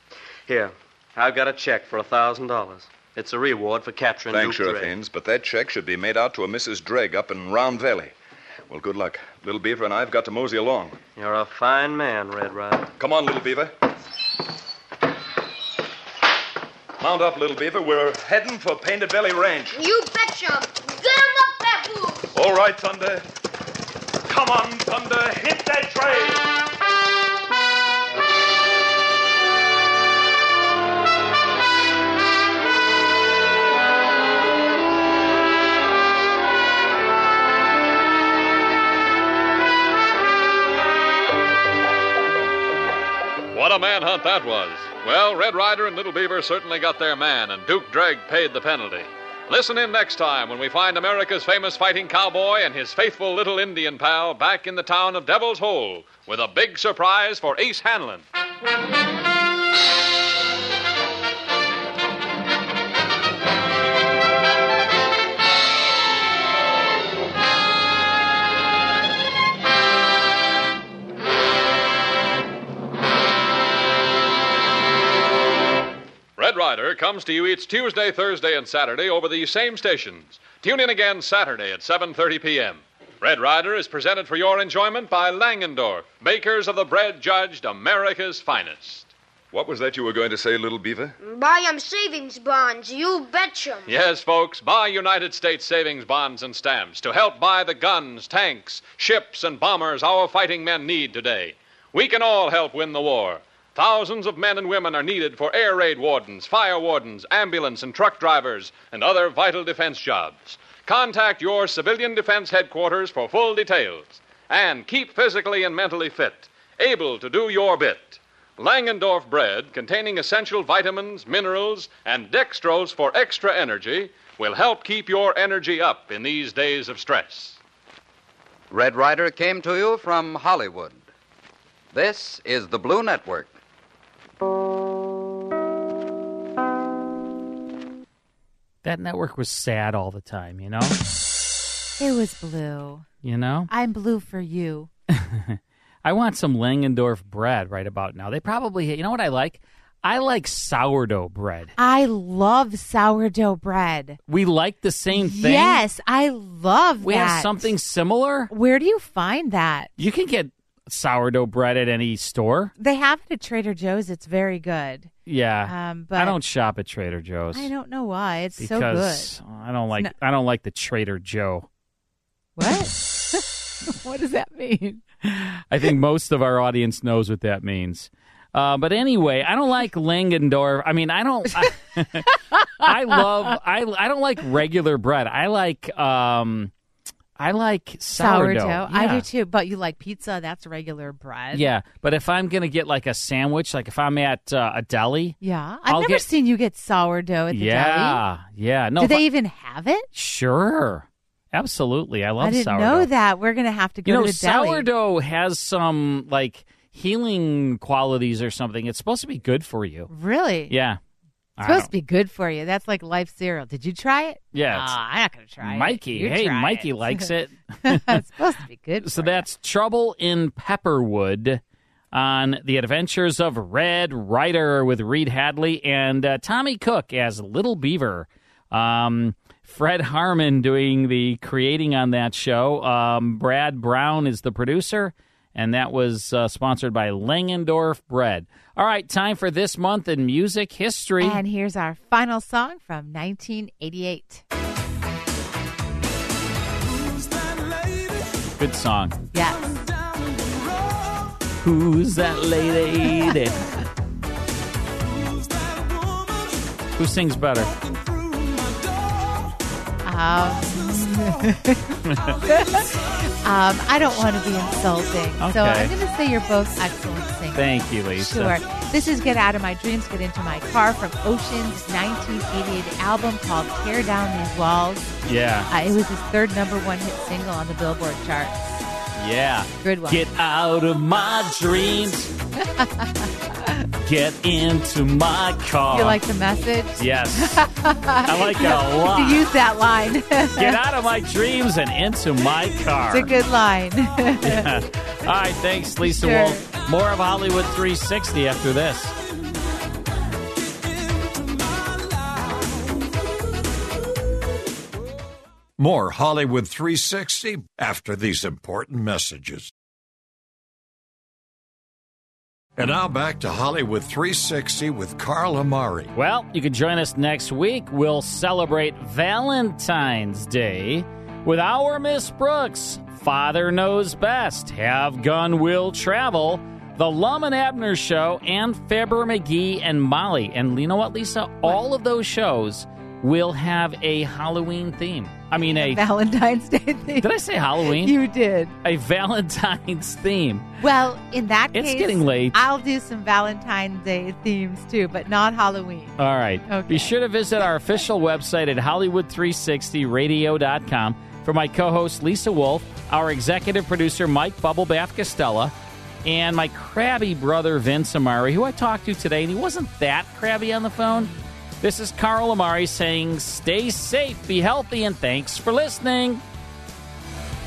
Here, I've got a check for a $1,000. It's a reward for capturing Thanks, Duke Sheriff Drake. Haynes, but that check should be made out to a Mrs. Dreg up in Round Valley. Well, good luck. Little Beaver and I've got to mosey along. You're a fine man, Red Rider. Come on, Little Beaver. Mount up, Little Beaver. We're heading for Painted Valley Ranch. You betcha. Get him up, Papoose. All right, Thunder. Come on, Thunder. Hit that train. What a manhunt that was. Well, Red Rider and Little Beaver certainly got their man, and Duke Dreg paid the penalty. Listen in next time when we find America's famous fighting cowboy and his faithful little Indian pal back in the town of Devil's Hole with a big surprise for Ace Hanlon. Red Rider comes to you each Tuesday, Thursday, and Saturday over these same stations. Tune in again Saturday at 7:30 p.m. Red Rider is presented for your enjoyment by Langendorf, makers of the bread judged America's finest. What was that you were going to say, Little Beaver? Buy 'em savings bonds. You betcha. Yes, folks, buy United States savings bonds and stamps to help buy the guns, tanks, ships, and bombers our fighting men need today. We can all help win the war. Thousands of men and women are needed for air raid wardens, fire wardens, ambulance and truck drivers, and other vital defense jobs. Contact your civilian defense headquarters for full details. And keep physically and mentally fit, able to do your bit. Langendorf bread, containing essential vitamins, minerals, and dextrose for extra energy, will help keep your energy up in these days of stress. Red Rider came to you from Hollywood. This is the Blue Network. That network was sad all the time, you know? It was blue. You know? I'm blue for you. I want some Langendorf bread right about now. They probably, you know what I like? I like sourdough bread. I love sourdough bread. We like the same thing. Yes, I love We that. have something similar. Where do you find that? You can get sourdough bread at any store. They have it at Trader Joe's. It's very good. Yeah, Um, but I don't shop at Trader Joe's. I don't know why. It's so good. because I don't like not- I don't like the Trader Joe. what does that mean? I think most of our audience knows what that means. Uh, but anyway, I don't like Langendorf. I mean, I don't. I, I Uh, love. I I don't like regular bread. I like. um I like sourdough. I Yeah. do too. But you like pizza? That's regular bread. Yeah, but if I'm gonna get like a sandwich, like if I'm at uh, a deli, Yeah. I've I'll never get- seen you get sourdough at the deli. yeah, yeah, no, do if I- they even have it? sure, absolutely, I love I didn't sourdough. know that. We're gonna have to go you know, to the deli. sourdough has some like healing qualities or something. It's supposed to be good for you. Really? Yeah, I It's supposed to be good for you. That's like life cereal. Did you try it? Yeah, it's- Aw, I'm not gonna try it. Mikey, You hey, try Mikey likes it. it's supposed to be good. So that's Trouble in Pepperwood on The Adventures of Red Rider with Reed Hadley and uh, Tommy Cook as Little Beaver. Um, Fred Harmon doing the creating on that show. Um, Brad Brown is the producer, and that was uh, sponsored by Langendorf Bread. All right, time for this month in music history. And here's our final song from 1988. Good song. Yes. Who's that lady? Who sings better? Um, um, I don't want to be insulting, Okay. so I'm going to say you're both excellent singers. Thank you, Lisa. Sure. This is Get Out of My Dreams, Get Into My Car from Ocean's 1988 album called Tear Down These Walls. Yeah, Uh, it was his third number one hit single on the Billboard chart. yeah. Good one. Get out of my dreams. Get into my car. You like the message? Yes. I like it a lot. To use that line. Get out of my dreams and into my car. It's a good line. Yeah. All right, thanks, Lisa Sure. Wolf. More of Hollywood 360 after this. More Hollywood 360 after these important messages. And now back to Hollywood 360 with Carl Amari. Well, you can join us next week. We'll celebrate Valentine's Day with our Miss Brooks. Father Knows Best, Have Gun Will Travel, The Lum and Abner Show, and Faber McGee and Molly. And you know what, Lisa? All of those shows will have a Halloween theme. I mean, a. Valentine's Day thing. Did I say Halloween? You did. A Valentine's theme. Well, in that It's case, getting late. I'll do some Valentine's Day themes too, but not Halloween. All right. Be sure to visit our official website at Hollywood360radio.com. For my co host, Lisa Wolf, our executive producer, Mike Bubblebath Costella, and my crabby brother, Vince Amari, who I talked to today, and he wasn't that crabby on the phone. This is Carl Amari saying, stay safe, be healthy, and thanks for listening.